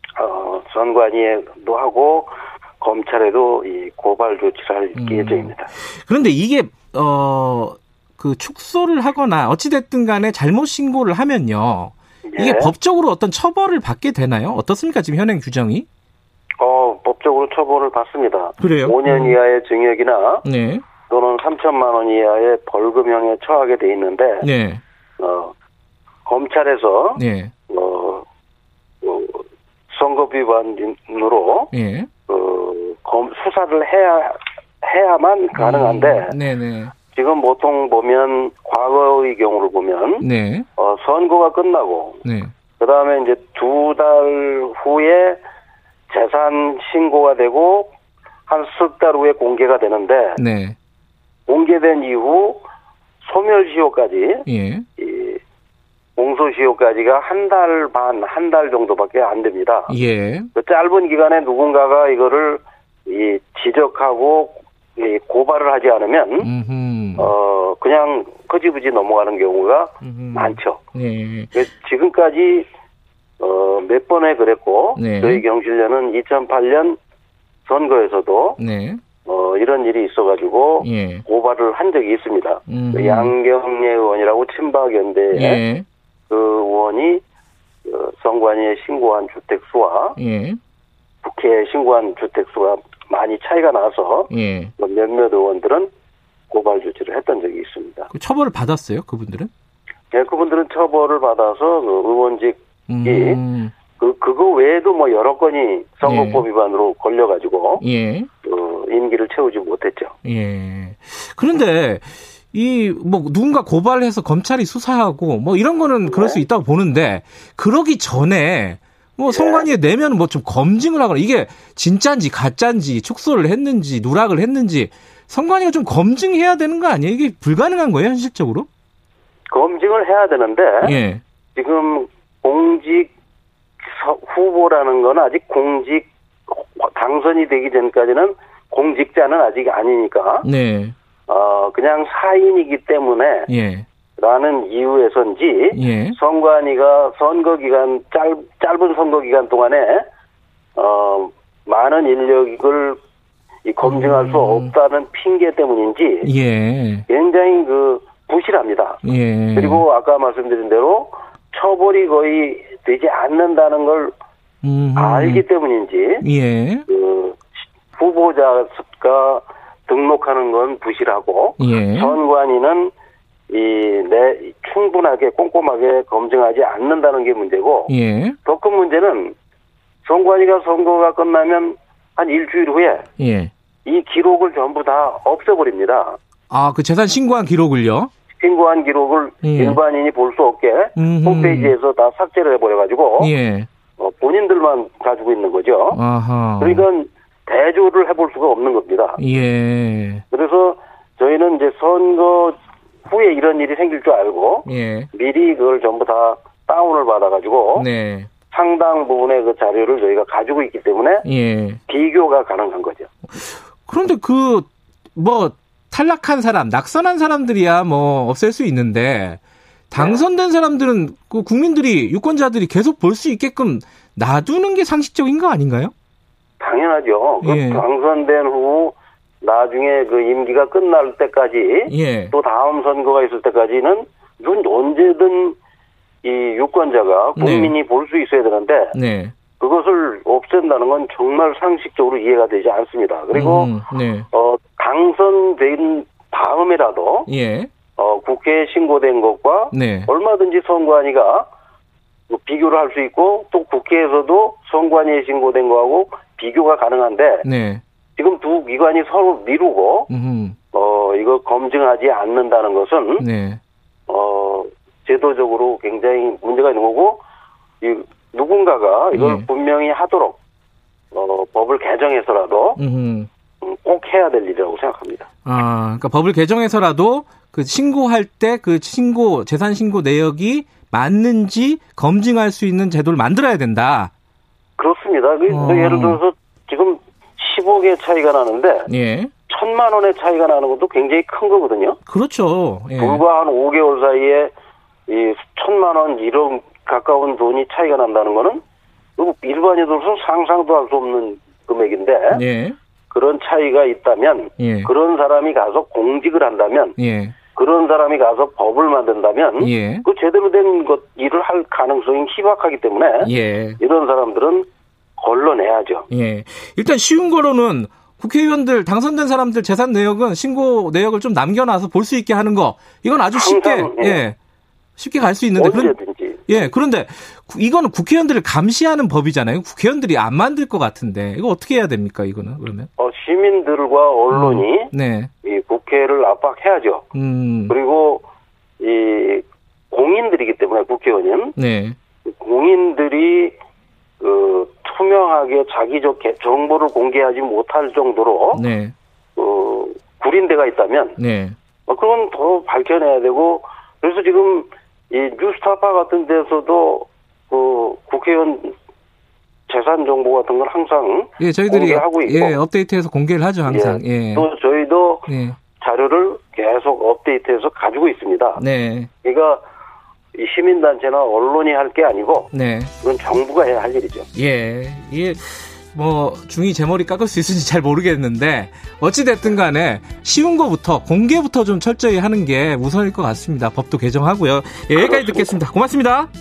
어, 선관위에도 하고 검찰에도 이 고발 조치를 할 음. 예정입니다. 그런데 이게 어 그 축소를 하거나 어찌 됐든 간에 잘못 신고를 하면요. 이게 예. 법적으로 어떤 처벌을 받게 되나요? 어떻습니까? 지금 현행 규정이? 어, 법적으로 처벌을 받습니다. 그래요? 5년 음. 이하의 징역이나 네. 또는 3천만 원 이하의 벌금형에 처하게 돼 있는데 네. 어, 검찰에서 네. 어, 어, 선거 위반으로 예. 어, 검, 수사를 해야 해야만 가능한데 음, 네, 네. 지금 보통 보면 과거의 경우를 보면 네. 어, 선거가 끝나고 네. 그 다음에 이제 두 달 후에 재산 신고가 되고 한 석 달 후에 공개가 되는데 네. 공개된 이후 소멸시효까지 예. 이 공소시효까지가 한 달 반, 한 달 정도밖에 안 됩니다. 예. 그 짧은 기간에 누군가가 이거를 이 지적하고 이 고발을 하지 않으면 음. 어 그냥 거지부지 넘어가는 경우가 음. 많죠. 네. 예, 지금까지 어, 몇 번에 그랬고 네. 저희 경실련은 2008년 선거에서도 네. 어, 이런 일이 있어가지고 예. 고발을 한 적이 있습니다. 음. 그 양경례 의원이라고 친박연대 의 예. 그 의원이 어, 선관위에 신고한 주택 수와 예. 국회에 신고한 주택 수가 많이 차이가 나서 예. 뭐 몇몇 의원들은 고발 조치를 했던 적이 있습니다. 그 처벌을 받았어요, 그분들은? 예, 그분들은 처벌을 받아서 그 의원직 음. 예. 그 그거 외에도 뭐 여러 건이 선거법 위반으로 걸려가지고 예. 그 임기를 채우지 못했죠. 예. 그런데 이 뭐 누군가 고발해서 검찰이 수사하고 뭐 이런 거는 그럴 네. 수 있다고 보는데 그러기 전에 예. 뭐 선관위에 내면 뭐 좀 검증을 하거나 이게 진짜인지 가짜인지 축소를 했는지 누락을 했는지 선관위가 좀 검증해야 되는 거 아니에요? 이게 불가능한 거예요 현실적으로? 검증을 해야 되는데 예. 지금 공직 서- 후보라는 건 아직 공직 당선이 되기 전까지는 공직자는 아직 아니니까 네. 어 그냥 사인이기 때문에 예. 라는 이유에선지 예. 선관위가 선거 기간 짧, 짧은 선거 기간 동안에 어 많은 인력을 이 검증할 수 없다는 핑계 때문인지 예. 굉장히 그 부실합니다. 예. 그리고 아까 말씀드린 대로 처벌이 거의 되지 않는다는 걸 음. 알기 때문인지 예. 그 후보자가 등록하는 건 부실하고 예. 선관위는 이 내 충분하게 꼼꼼하게 검증하지 않는다는 게 문제고 예. 더 큰 문제는 선관위가 선거가 끝나면 한 일주일 후에 예. 이 기록을 전부 다 없애버립니다. 아, 그 재산 신고한 기록을요? 신고한 기록을 예. 일반인이 볼 수 없게 음흠. 홈페이지에서 다 삭제를 해버려가지고 예. 어, 본인들만 가지고 있는 거죠. 아하. 그러니까 대조를 해볼 수가 없는 겁니다. 예. 그래서 저희는 이제 선거 후에 이런 일이 생길 줄 알고 예. 미리 그걸 전부 다 다운을 받아가지고 네. 상당 부분의 그 자료를 저희가 가지고 있기 때문에 예. 비교가 가능한 거죠. 그런데 그 뭐 탈락한 사람, 낙선한 사람들이야 뭐 없앨 수 있는데 당선된 사람들은 그 국민들이 유권자들이 계속 볼 수 있게끔 놔두는 게 상식적인 거 아닌가요? 당연하죠. 그 예. 당선된 후 나중에 그 임기가 끝날 때까지 예. 또 다음 선거가 있을 때까지는 눈 언제든 이 유권자가 네. 국민이 볼 수 있어야 되는데 네. 그것을 없앤다는 건 정말 상식적으로 이해가 되지 않습니다. 그리고 음, 네. 어, 당선된 다음에라도 예. 어, 국회에 신고된 것과 네. 얼마든지 선관위가 뭐 비교를 할 수 있고 또 국회에서도 선관위에 신고된 거하고 비교가 가능한데 네. 지금 두 기관이 서로 미루고 음. 어 이거 검증하지 않는다는 것은 네. 어, 제도적으로 굉장히 문제가 있는 거고, 이 누군가가 이걸 예. 분명히 하도록, 어, 법을 개정해서라도 음. 음, 꼭 해야 될 일이라고 생각합니다. 아, 그러니까 법을 개정해서라도 그 신고할 때 그 신고 재산 신고 내역이 맞는지 검증할 수 있는 제도를 만들어야 된다. 그렇습니다. 그, 그 어. 예를 들어서 지금 10억의 차이가 나는데, 예. 천만 원의 차이가 나는 것도 굉장히 큰 거거든요. 그렇죠. 예. 불과 한 5개월 사이에 이 천만 원, 1억 가까운 돈이 차이가 난다는 거는 뭐 일반인으로서 상상도 할 수 없는 금액인데, 예. 그런 차이가 있다면 예. 그런 사람이 가서 공직을 한다면 예. 그런 사람이 가서 법을 만든다면 예. 그 제대로 된 것 일을 할 가능성이 희박하기 때문에 예. 이런 사람들은 걸러내야죠. 예. 일단 쉬운 거로는 국회의원들 당선된 사람들 재산 내역은 신고 내역을 좀 남겨놔서 볼 수 있게 하는 거. 이건 아주 쉽게 항상, 예. 예. 쉽게 갈 수 있는데 그런 언제든지 예. 그런데 구- 이거는 국회의원들을 감시하는 법이잖아요. 국회의원들이 안 만들 것 같은데 이거 어떻게 해야 됩니까? 이거는 그러면 어, 시민들과 언론이 네. 이 국회를 압박해야죠. 음. 그리고 이 공인들이기 때문에 국회의원은 네. 공인들이 그 투명하게 자기적 개- 정보를 공개하지 못할 정도로 네. 어, 구린 데가 있다면 네. 어, 그건 더 밝혀내야 되고 그래서 지금 이 뉴스타파 같은 데서도 그 국회의원 재산 정보 같은 걸 항상 예, 저희들이 공개하고 있고. 예, 업데이트해서 공개를 하죠, 항상. 예. 또 저희도 예. 자료를 계속 업데이트해서 가지고 있습니다. 네. 그러니까 이 시민단체나 언론이 할 게 아니고 네. 그건 정부가 해야 할 일이죠. 예, 이게 뭐 중이 제 머리 깎을 수 있을지 잘 모르겠는데 어찌 됐든 간에 쉬운 거부터 공개부터 좀 철저히 하는 게 우선일 것 같습니다. 법도 개정하고요. 예, 여기까지 듣겠습니다. 고맙습니다.